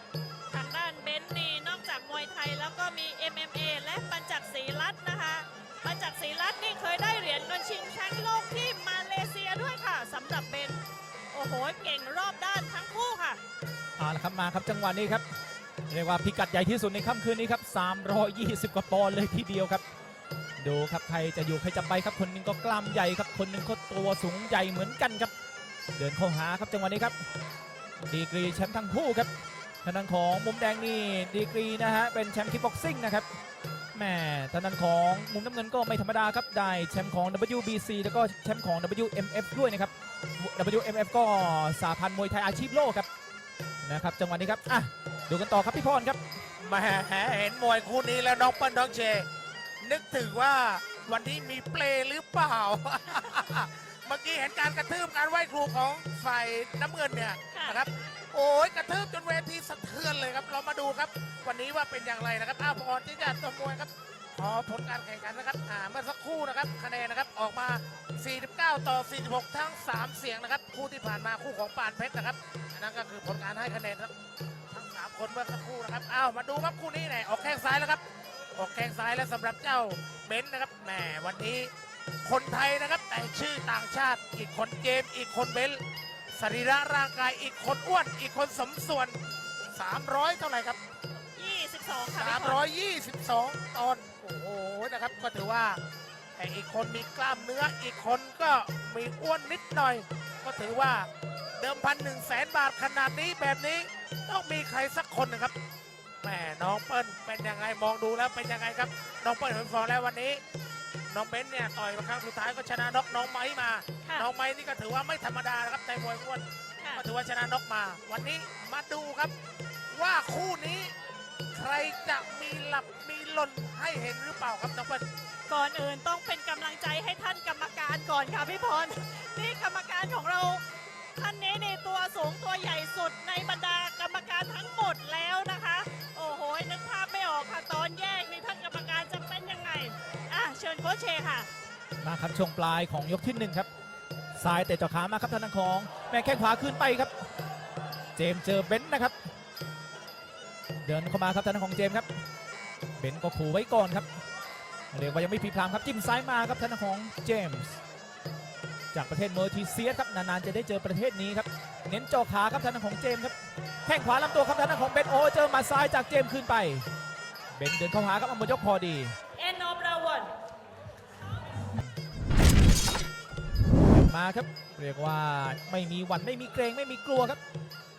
จากศรีรัตน์นี่เคยได้เหรียญเงินชิงแชมป์โลกที่มาเลเซียด้วยค่ะสำหรับเบนโอ้โหเก่งรอบด้านทั้งคู่ค่ะเอาละครับมาครับจังหวะนี้ครับเรียกว่าพิกัดใหญ่ที่สุดในค่ำคืนนี้ครับ320กว่าปอนด์เลยทีเดียวครับ ดูครับใครจะอยู่ใครจะไปครับคนหนึงก็กล้ามใหญ่ครับคนหนึงก็ตัวสูงใหญ่เหมือนกันครับ เดินเข้าหาครับจังหวะนี้ครับ ดีกรีแชมป์ทั้งคู่ครับทางด้านของมุมแดงนี่ดีกรีนะฮะเป็นแชมป์คิกบ็อกซิ่งนะครับ แม่ทางด้านของมุมน้ำเงินก็ไม่ธรรมดาครับได้แชมป์ของ WBC แล้วก็แชมป์ของ WMF ด้วยนะครับ WMF ก็สาพันธ์มวยไทยอาชีพโลกครับนะครับจังหวะนี้ครับอะดูกันต่อครับพี่พรครับแหมาเห็นมวยคู่นี้แล้วน้องเปิ้ลน้องเช นึกถึงว่าวันนี้มีเปลหรือเปล่า เมื่อกี้เห็นการกระทืบการไหว้ครูของฝ่ายน้ำเงินเนี่ยนะครับ โอ้ยกระทืบจนเวทีสะเทือนเลยครับ เรามาดูครับ วันนี้ว่าเป็นอย่างไรนะครับอ้าวก่อนที่จะตัวมวยครับขอผลการแข่งขันนะครับอ่าเมื่อสักครู่นะครับคะแนนนะครับออกมา 49 ต่อ 46 ทั้ง 3 เสียงนะครับ คู่ที่ผ่านมาคู่ของปานเพชรนะครับอันนั้นก็คือผลการให้คะแนนครับทั้ง 3 คนเมื่อสักครู่นะครับอ้าวมาดูครับคู่นี้ไหนออกแข้งซ้ายแล้วครับ ออกแข้งซ้ายแล้วสำหรับเจ้าเบนซ์นะครับแหมวันนี้คนไทยนะครับแต่ชื่อต่างชาติอีกคนเจมอีกคนเบนซ์สรีระร่างกายอีกคนอ้วน อีกคนสมส่วน 300 เท่าไหร่ครับ 22 ค่ะพี่พร322 ตอน โอ้โห นะครับ ก็ถือว่าแต่อีกคนมีกล้ามเนื้อ อีกคนก็มีอ้วนนิดหน่อย ก็ถือว่าเดิมพันหนึ่งแสนบาทขนาดนี้แบบนี้ ต้องมีใครสักคนนะครับแหมน้องเปิ้ลเป็นยังไงมองดูแล้วเป็นยังไงครับ น้องเปิ้ลเห็นฟอร์มแล้ววันนี้ น้องเบนซ์เนี่ยต่อยมาครั้งสุดท้ายก็ชนะน็อกน้องไม้มา ค่ะน้องไม้นี่ก็ถือว่าไม่ธรรมดานะครับในมวยอ้วนค่ะก็ถือว่าชนะน็อกมา วันนี้มาดูครับ ว่าคู่นี้ใครจะมีห ลับมีหล่นให้เห็นหรือเปล่าครับน้องเปิ้ลก่อนอื่นต้องเป็นกำลังใจให้ท่านกรรมการก่อนค่ะพี่พร นี่กรรมการของเราท่านนี้ในตัวสูงตัวใหญ่สุดในบรรดากรรมการทั้งหมดแล้วนะคะ โอ้โหนึกภาพไม่ออกค่ะตอนแยกนี่ท่านกรรมการจะเป็นยังไงอะเชิญโค้ชเชค่ะ มาครับช่วงปลายของยกที่หนึ่งครับซ้ายเตะเจ่อขามาครับทางด้านของแม่แข้งขวาขึ้นไปครับ เจมส์เจอเบนซ์นะครับ เดินเข้ามาครับทางด้านของเจมส์ครับ เบนซ์ก็ขู่ไว้ก่อนครับเรียกว่ายังไม่พลีพรามครับจิ้มซ้ายมาครับทางด้านของเจมส์จากประเทศเมอร์ทีเซียสครับนานๆจะได้เจอประเทศนี้ครับเน้นเจ่อขาครับทางด้านของเจมส์ครับแข้งขวาลำตัวครับทางด้านของเบนซ์โอ้เจอหมาซ้ายจากเจมส์ขึ้นไป เบนซ์เดินเข้าหาครับเอามือยกพอดี End of round one มาครับเรียกว่าไม่มีหวันไม่มีเกรงไม่มีกลัวครับ